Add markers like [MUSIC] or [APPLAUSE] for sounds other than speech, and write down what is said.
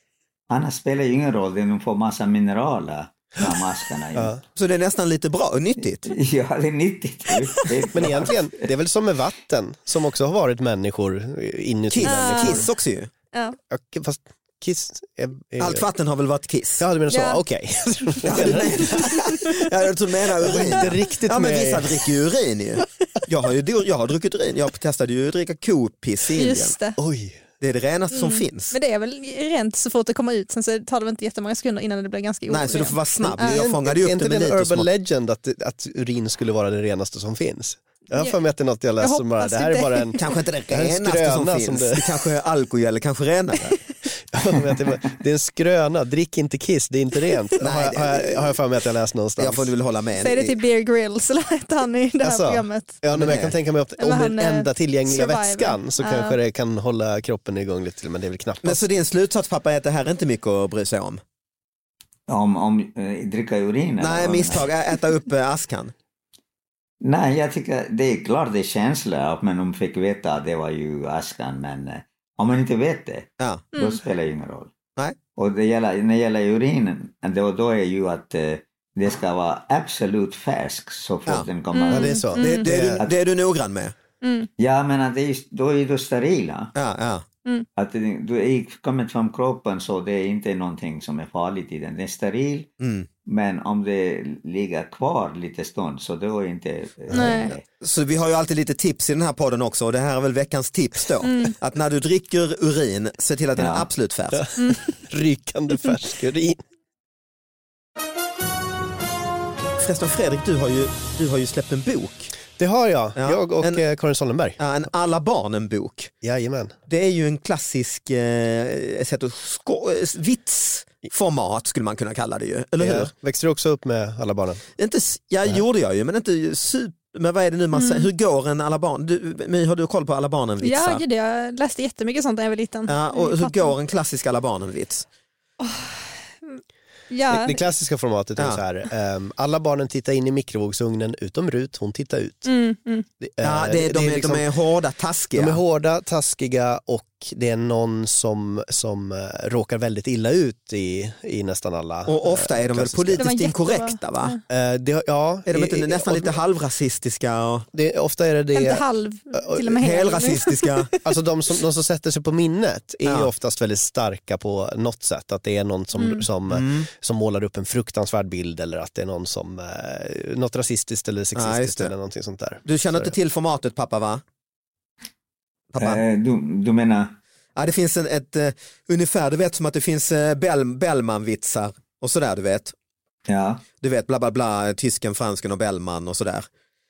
annars spelar det ju ingen roll, de får massa mineraler från askarna. ju. Så det är nästan lite bra och nyttigt. [LAUGHS] ja, det är nyttigt. ju. [LAUGHS] Det är Men bra. egentligen, det är väl som med vatten som också har varit människor inuti Kiss, människor. kiss också ju. Ja. Ja, k- Fast kiss är... är Allt vatten har väl varit kiss? Ja, du menar så, Ja. okej. [LAUGHS] Ja, du menar, ja, jag tror du menar urin. Inte riktigt ja, men med- vissa dricker ju urin ju. Jag har, ju, jag har druckit urin, jag testade ju att dricka kopiss i Indien. Just det. Mm. Oj. Det är det renaste som finns. Men det är väl rent så fort det kommer ut, sen så tar det väl inte jättemånga sekunder innan det blir ganska Nej, så du får orent. vara snabb. Ja. Jag fångade ju är upp inte det det med en lite urban smak. legend att, att urin skulle vara det renaste som finns? Jag har för mig att det är något jag läst Jag som bara, hoppas det här är inte. bara en... Kanske inte det är en renaste som skröna finns. som det... det- kanske är alkogel, kanske [LAUGHS] renare. [LAUGHS] jag har för mig att det var- det är en skröna, drick inte kiss, det är inte [LAUGHS] rent. har, jag- har, jag, har jag för mig att jag läst någonstans. Jag får väl hålla med. Säg det till Bear Grylls eller vad hette han i det här Alltså, programmet? Ja, men Nej. jag kan tänka mig att Eller om det är den han, eh, enda tillgängliga survivor. vätskan så Ja. kanske det kan hålla kroppen igång lite till, men det är väl knappast. Men så din slutsats pappa är att det här är inte mycket att bry sig om? Om, om eh, dricka urin? eller Nej, vad? misstag, Ä- äta upp eh, askan. Nej, jag tycker det är klart det är känsla, men de fick veta att det var ju askan, men eh, om man inte vet det, Ja. då spelar det ingen roll. Nej. Och det gäller, när det gäller urinen, då, då är ju att eh, det ska vara absolut färsk så fort Ja. den kommer ja, ut. det är så. Det, det, är du, Mm. det är du noggrann med? Ja, men att det är, då är du sterila. Ja, ja. Att det, du är kommit från kroppen så det är inte någonting som är farligt i den. Den är steril, Mm. men om det ligger kvar lite stund så då är inte... eh, Nej. Så vi har ju alltid lite tips i den här podden också och det här är väl veckans tips då. Att när du dricker urin, se till att den är Ja. absolut färsk. Mm. Rykande färsk urin. Förresten Fredrik, du har ju, du har ju släppt en bok. Det har jag, Ja, jag och en- eh, Karin Sollenberg. Ja, En Alla barnen-bok. Jajamän. Det är ju en klassisk eh, sätt att sko- eh, vitsformat skulle man kunna kalla det ju, eller hur? Ja. Växte du också upp med alla barnen? Inte, s- ja, gjorde jag ju, men inte super... Men vad är det nu man säger, hur går en Alla barn? Du, My, har du koll på Alla barnen-vitsar? Ja, gud, jag läste jättemycket sånt när jag var liten. Ja, och hur Pappa- går en klassisk Alla barnen-vits? Det, Ja, det klassiska formatet är Ja. så här, ehm, alla barnen tittar in i mikrovågsugnen utom Rut, hon tittar ut. mm, mm. Det- eh, Ja, det, de, det är, liksom- de är hårda, taskiga. de är hårda, taskiga och det är någon som, som eh, råkar väldigt illa ut i, i nästan alla. Och ofta är de väl klassiska. De politiskt är jättebra. inkorrekta va? Eh, det, ja, Är de i- inte i- nästan och- lite halvrasistiska och det, Ofta är det Inte [LAUGHS] det. halv, till och med hel. helrasistiska? Alltså de som, de som sätter sig på minnet är ju Ja. oftast väldigt starka på något sätt. Att det är någon som, Mm. som, eh, Mm. som målar upp en fruktansvärd bild eller att det är någon som, eh, något rasistiskt eller just sexistiskt det. eller någonting sånt där. Du känner Så- inte till formatet pappa va? Pappa? Eh, Du, du menar, Ja, det finns en, ett eh, ungefär, du vet som att det finns eh, Bell, Bellman-vitsar och sådär du vet. ja. Du vet bla bla bla, tysken, fransken och Bellman och sådär.